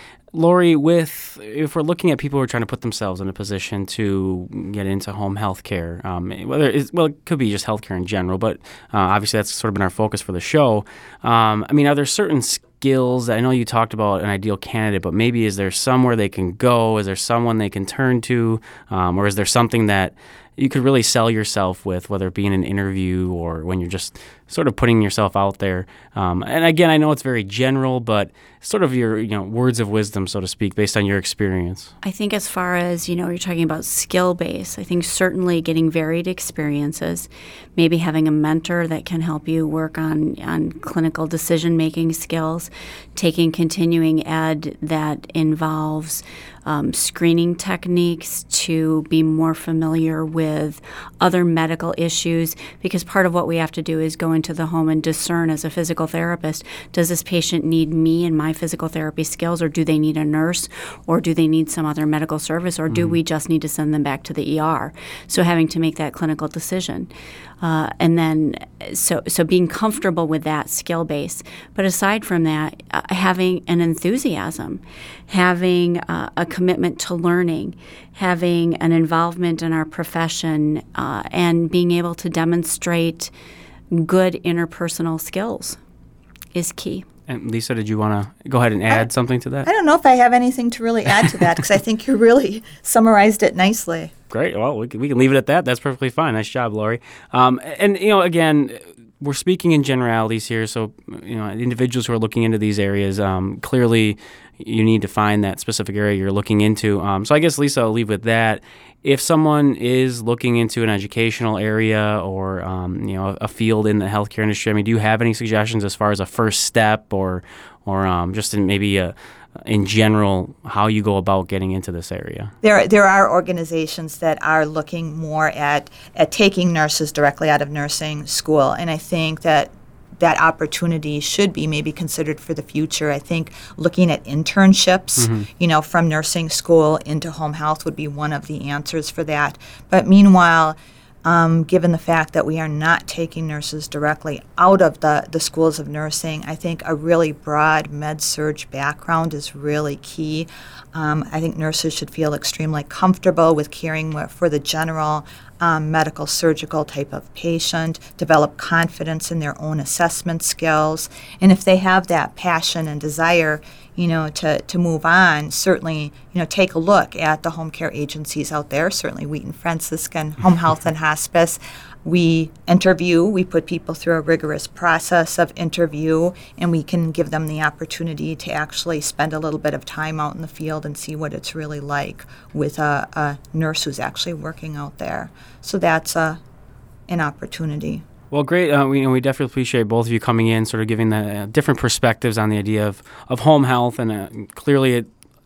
Lori, with if we're looking at people who are trying to put themselves in a position to get into home health care, um, whether it's, well, it could be just healthcare in general, but uh, obviously that's sort of been our focus for the show. Um, I mean, are there certain skills? I know you talked about an ideal candidate, but maybe is there somewhere they can go? Is there someone they can turn to? Um, or is there something that you could really sell yourself with, whether it be in an interview or when you're just sort of putting yourself out there. Um, and again, I know it's very general, but sort of your you know words of wisdom, so to speak, based on your experience. I think as far as you know, you're talking about skill base. I think certainly getting varied experiences, maybe having a mentor that can help you work on on clinical decision making skills, taking continuing ed that involves um, screening techniques to be more familiar with other medical issues because part of what we have to do is go into the home and discern as a physical therapist does this patient need me and my physical therapy skills or do they need a nurse or do they need some other medical service or do mm. we just need to send them back to the ER so having to make that clinical decision uh, and then so so being comfortable with that skill base. But aside from that uh, having an enthusiasm having uh, a commitment to learning having an involvement in our profession uh, and being able to demonstrate good interpersonal skills is key and Lisa, did you want to go ahead and add I, something to that? I don't know if I have anything to really add to that because I think you really summarized it nicely. Great. Well, we can, we can leave it at that. That's perfectly fine. Nice job, Lori. Um, and, you know, again, we're speaking in generalities here. So, you know, individuals who are looking into these areas, um, clearly you need to find that specific area you're looking into. Um, so, I guess, Lisa, I'll leave with that if someone is looking into an educational area or um, you know a field in the healthcare industry, I mean, do you have any suggestions as far as a first step or or um, just maybe a, in general how you go about getting into this area? There, there are organizations that are looking more at at taking nurses directly out of nursing school, and I think that that opportunity should be maybe considered for the future. I think looking at internships, mm-hmm. you know, from nursing school into home health would be one of the answers for that. But meanwhile, um, given the fact that we are not taking nurses directly out of the, the schools of nursing, I think a really broad med surg background is really key. Um, I think nurses should feel extremely comfortable with caring for the general um, medical surgical type of patient, develop confidence in their own assessment skills, and if they have that passion and desire, you know, to, to move on, certainly, you know, take a look at the home care agencies out there, certainly Wheaton Franciscan Home Health and Hospice we interview, we put people through a rigorous process of interview, and we can give them the opportunity to actually spend a little bit of time out in the field and see what it's really like with a, a nurse who's actually working out there. So that's a, an opportunity. Well, great. Uh, we, we definitely appreciate both of you coming in, sort of giving the uh, different perspectives on the idea of, of home health, and uh, clearly it